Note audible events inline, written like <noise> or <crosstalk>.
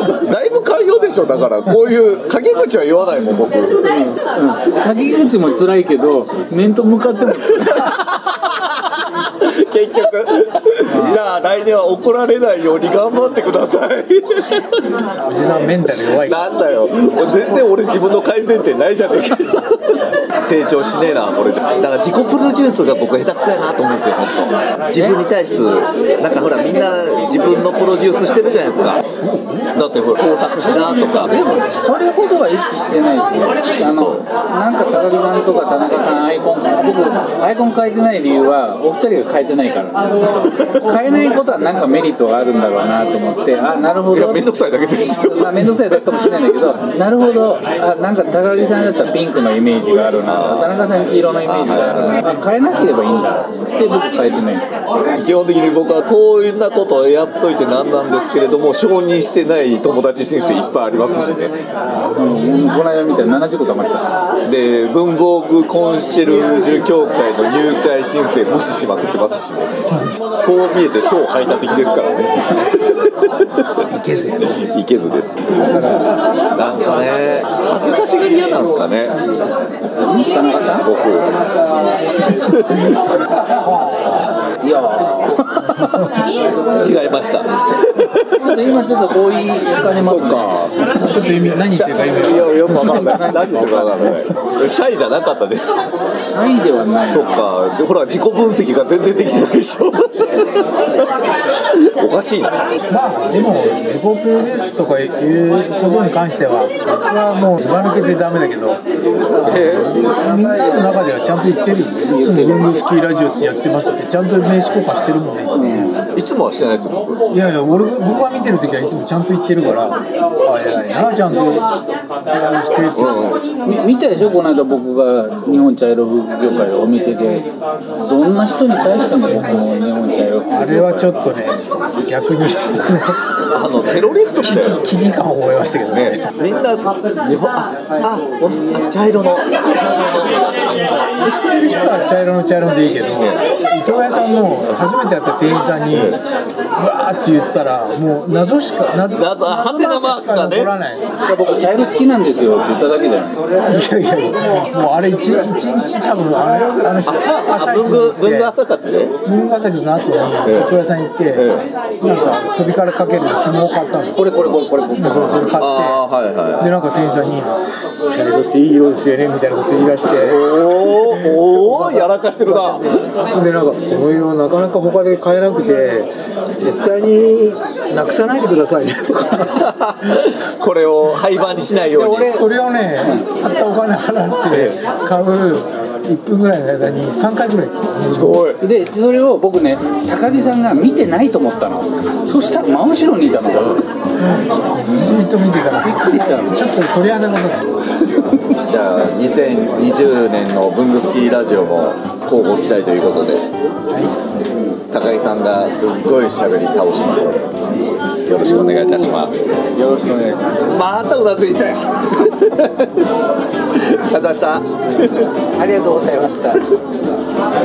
いぶ寛容でしょだからこういう陰口は言わないもん僕鍵口も辛いけど、面と向かっても辛い、結局じゃあ来年は怒られないように頑張ってくださ <laughs> いおじさんメンタル弱いなんだよ全然俺自分の改善点ないじゃねえか成長しねえなこれじゃだから自己プロデュースが僕下手くそやなと思うんですよ本当自分に対してなんかほらみんな自分のプロデュースしてるじゃないですかだってほら工作しなとかでもそれほどは意識してないですねあのなんか高木さんとか田中さんアイコン僕アイコン変えてない理由はお二人が変えてないからなんですよ変えないことはなんかメリットがあるんだろうなと思ってあなるほいやど面倒くさいだけですよまあ、面倒くさいだけかもしれないんだけど、なるほど、あなんか高木さんだったらピンクのイメージがあるな、田中さん黄色のイメージがあるな、あ変えなければいいんだって、僕、変えてないんですよ。基本的に僕はこういうなことをやっといてなんなんですけれども承認してない友達申請いっぱいありますしねうん、この間見たら70個溜まってた。で文房具コンシェルジュ協会の入会申請無視しまくってますしねこう見えて超排他的ですからねいけずやねいけずですなんかね恥ずかしがり屋なんですかね田中さん僕いやー違いましたちょっと今ちょっとこう言い聞かれますそっね。かちょっと意味何言ってるか意味いやよくわかんない何言ってるかわかんないシャイじゃなかったですシャイではない。そっか、でほら、自己分析が全然できてないでしょ。おかしいな。まあでも自己プロデュースとかいうことに関しては僕はもうずば抜けてダメだけどえみんなの中ではちゃんと言ってるよねいつもブングスキーラジオってやってますってちゃんと名刺交換してるもんねいつもねいつもはしてないですよ、僕。いやいや俺僕が見てる時はいつもちゃんと言ってるからあ偉いなちゃんとやるしてるしみ見たでしょこの間僕が日本茶色文具業界のお店でどんな人に対しても僕も日本茶色文具業界あれはちょっとね逆に <laughs> あの、テロリストみたいな。危機感を覚えましたけどねね、みんな、そ日本、あ、あ、おあ茶色の。知ってる人は茶色の茶色でいいけど、伊藤屋さんの初めてやった店員さんに、うわーって言ったら、もう謎しか、謎謎ハテナマークがねしか残らない。いいや僕茶色好きなんですよって言っただけじゃないですかやいや、もうあれ一、一日多分あれ、あの人、あ、朝一文具、文具朝活で。文化祭の後に、伊藤屋さん行って、なんか首からかける紐を買ったんですこれこれこれこれこれそうそれ買あって。あ、はいはい。でなんか店員さんに「茶色っていい色ですよね」みたいなこと言い出しておーおーやらかしてるな。でなんかこの色なかなか他で買えなくて絶対になくさないでくださいねとか <laughs> これを廃盤にしないよでうに俺。それをねたったお金払って買う1分ぐらいの間に3回ぐらいすごい。でそれを僕ね高木さんが見てないと思ったのそしたら真後ろにいたのびっじーっと見てたらくりしたのちょっと鳥肌が立ったじゃあ、2020年の文具好きラジオも交互期待ということで。高木さんがすっごい喋り倒しますのでよろしくお願いいたしますよろしくお願いしますまたうなずいたよありがとうございましたありがとうございま